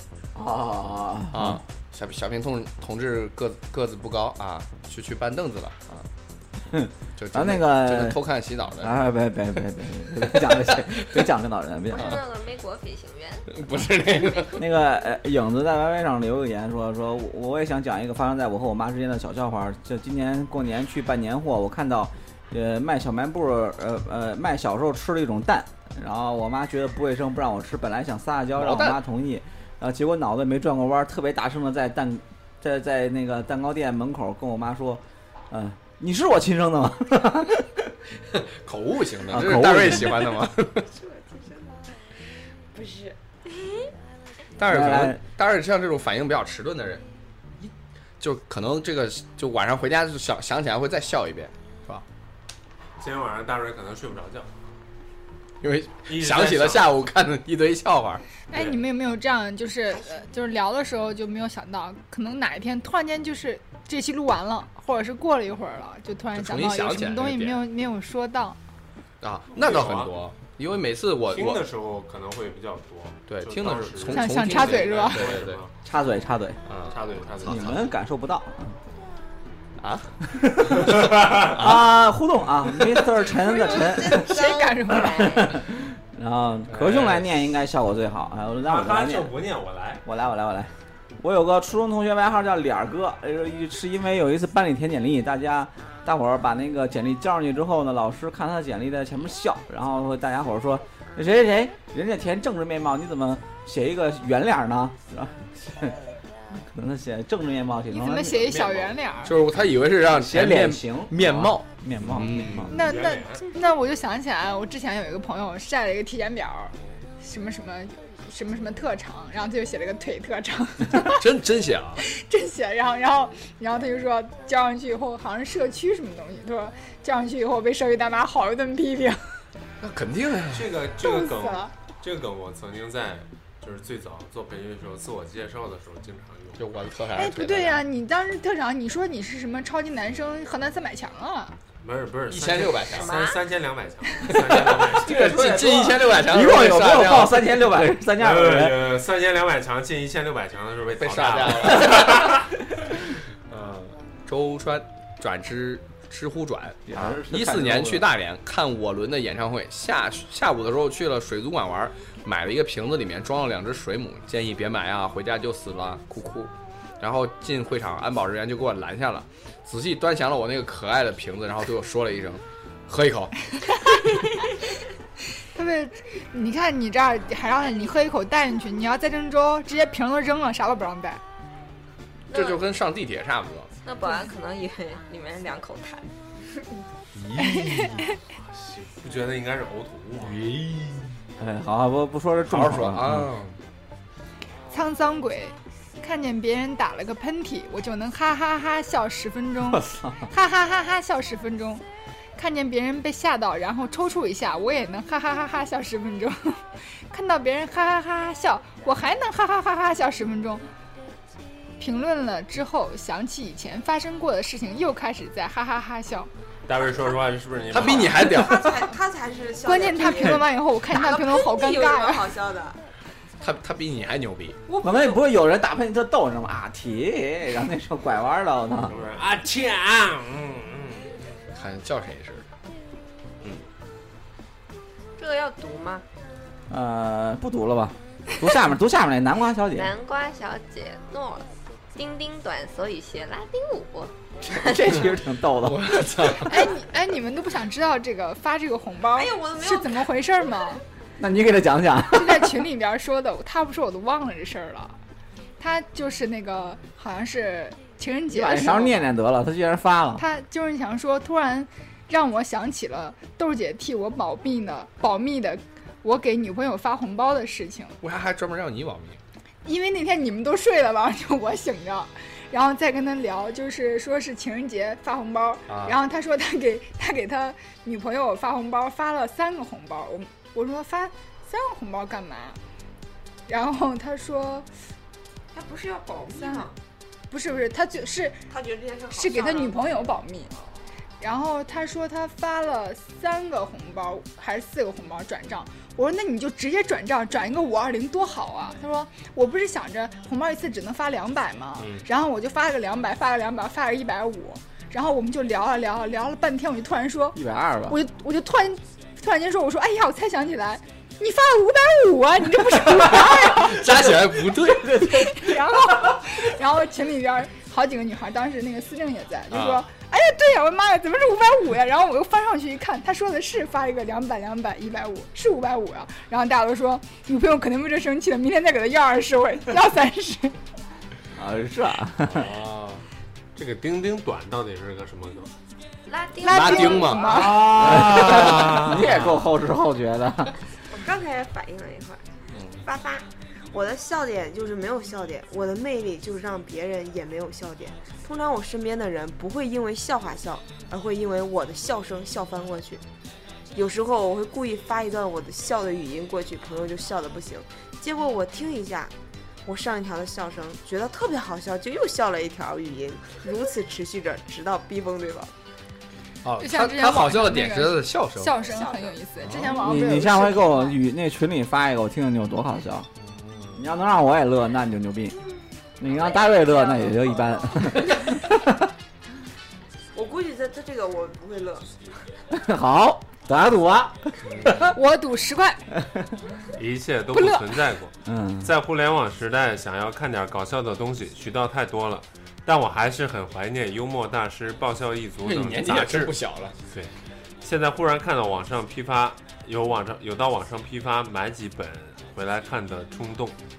道。啊啊，，小小平同同志个子个子不高啊，去去搬凳子了啊。就咱真的那个真的偷看洗澡的，啊！别别别别别别讲这些，别讲领导人，别不讲啊是。那个美国飞行员，不是那个。那个呃，影子在 YY 上留个言说说，我我也想讲一个发生在我和我妈之间的小笑话。就今年过年去办年货，我看到，呃，卖小卖部儿，呃呃，卖小时候吃的一种蛋，然后我妈觉得不卫生，不让我吃。本来想撒撒娇，让我毛蛋妈同意，然后结果脑子没转过弯儿，特别大声的在蛋，在在那个蛋糕店门口跟我妈说，嗯、你是我亲生的吗？ 口误型的啊，这口是误大瑞喜欢的 吗？不是，大瑞可来能来，大瑞像这种反应比较迟钝的人，一就可能这个就晚上回家就想想起来会再笑一遍，是吧？今天晚上大瑞可能睡不着觉，因为一直在想起了下午看的一堆笑话，哎，对你们有没有这样，就是呃就是聊的时候就没有想到，可能哪一天突然间就是这期录完了，或者是过了一会儿了，就突然就重想新到有想起什来么东那西个没点有没有说到。啊，那倒很多。因为每次我听的我时候可能会比较多。对就听的当时候时从想从想听插的嘴时是候吧对对对，插嘴插嘴，嗯，插嘴插嘴你们感受不到啊啊啊！互动啊，Mr. 陈的陈。 谁敢什么 来？然后壳兄来念应该效果最好，哎，我让我他来他念就，不念我来，我来我来我来。我有个初中同学，外号叫脸儿哥，呃是因为有一次班里填简历，大家大伙儿把那个简历交上去之后呢，老师看他的简历在前面笑，然后大家伙儿说谁谁谁，人家填政治面貌，你怎么写一个圆脸儿 呢？然后可能他写政治面貌写你成怎了么写一小圆脸儿？就是他以为是让写前面脸型面貌啊面貌嗯面貌，那圆那脸那我就想起来，我之前有一个朋友晒了一个体检表，什么什么什么什么特长，然后他就写了个腿特长， 真真写啊，真写。然后然后然后他就说交上去以后好像是社区什么东西，他说交上去以后被社区大妈好一顿批评，那肯定啊呀，这个这冻个 死梗了。这个梗我曾经在就是最早做培训的时候，自我介绍的时候经常用。就我的特长。哎，不对呀、，你当时特长，你说你是什么超级男生河南三百强啊？不是不是，一千六百强，三三千两百强，三千两百 强。这进进一千六百强，一共有没有上报吊三千六百三千二百人？呃，三千两百强进一千六百强的时候被被淘杀汰掉了。了？ 嗯，周川转知知乎转，啊一四年去大连看我伦的演唱会，下下午的时候去了水族馆玩，买了一个瓶子，里面装了两只水母，建议别买啊，回家就死了，哭哭。然后进会场，安保人员就给我拦下了，仔细端详了我那个可爱的瓶子，然后对我说了一声：“喝一口。”特别，你看你这儿还让你喝一口带进去，你要在郑州直接瓶都扔了，啥都不让带。 这就跟上地铁差不多。那保安可能以为里面是两口痰。咦，不觉得应该是呕吐物吗？哎，好啊，不不说这重好好口说了嗯啊，沧桑鬼，看见别人打了个喷嚏，我就能哈哈哈笑十分钟， 我操，哈哈哈哈笑十分钟。看见别人被吓到，然后抽搐一下，我也能哈哈哈哈笑十分钟。 看到别人哈哈哈哈笑，我还能哈哈哈哈笑十分钟。评论了之后，想起以前发生过的事情，又开始在哈哈哈笑。大卫，说实话，是不是你？他比你还 屌。 他才他才是笑关点键他评论完以后，我看打他个评论好喷嚏尴有什尬么呀。好啊笑的？他他比你还牛逼，我我们不会有人打喷嚏特逗，你知道吗？啊，铁，然后那时候拐弯了，我操是，不是啊？天啊！嗯嗯，看叫谁是。这个要读吗？呃，不读了吧，读下面，读下面那南瓜小姐，南瓜小姐诺，丁丁短，所以学拉丁舞。这其实挺逗的。我操！ 哎，你哎，你们都不想知道这个发这个红包哎呀，我都没有是怎么回事吗？那你给他讲讲，是在群里边说的，他不说我都忘了这事儿了。他就是那个好像是情人节的晚时候上，念念得了，他居然发了，他就是想说，突然让我想起了豆姐替我保密的保密的我给女朋友发红包的事情，为啥还专门让你保密？ 因为那天你们都睡了，晚 上就我醒着。然后再跟他聊，就是说是情人节发红包，啊然后他说他给他给他女朋友发红包，发了三个红包。我我说发三个红包干嘛？然后他说他不是要保密吗？不是不是，他就是他觉得这件事好是给他笑女啊朋友保密。然后他说他发了三个红包还是四个红包转账，我说那你就直接转账转一个五二零多好啊。他说我不是想着红包一次只能发两百吗？嗯然后我就发了个两百，发了两百，发了一百五，然后我们就聊啊聊啊聊了半天，我就突然说，一百二吧，我就我就突然突然间说，我说哎呀，我才想起来，你发了五百五啊，你这不是五加起来不对，然后，然后群里边儿好几个女孩，当时那个思政也在，就说：“啊哎呀，对呀，我妈呀，怎么是五百五呀？”然后我又翻上去一看，他说的是发一个两百、两百、一百五，是五百五啊。然后大家都说女朋友肯定为这生气了，明天再给她要二十，我要三十。啊是啊，哦，这个丁丁短到底是个什么梗？嗯拉丁拉丁丁嘛舞啊， 你也够后知后觉 的，我刚才也反应了一会儿，发发。我的笑点就是没有笑点，我的魅力就是让别人也没有笑点。通常我身边的人不会因为笑话笑，而会因为我的笑声笑翻过去。有时候我会故意发一段我的笑的语音过去，朋友就笑得不行。结果我听一下，我上一条的笑声觉得特别好笑，就又笑了一条语音，如此持续着，直到逼疯对方。哦就，像他之前他好笑的网上那个点是他的笑声。 笑声很有意思，之前网上你不是有你个下视回频给我吗与那群里发一个，我听听你有多好笑。你要能让我也乐，那你就牛逼；你让大卫乐，那也就一般。 我估计他他这个我不会乐，好，打赌啊，呃我赌十块，一切都不不乐存在过。嗯，在互联网时代，想要看点搞笑的东西，渠道太多了。但我还是很怀念幽默大师、爆笑一族因为你等年纪杂也真志不。小了，对，现在忽然看到网上批发，有网上有到网上批发买几本回来看的冲动。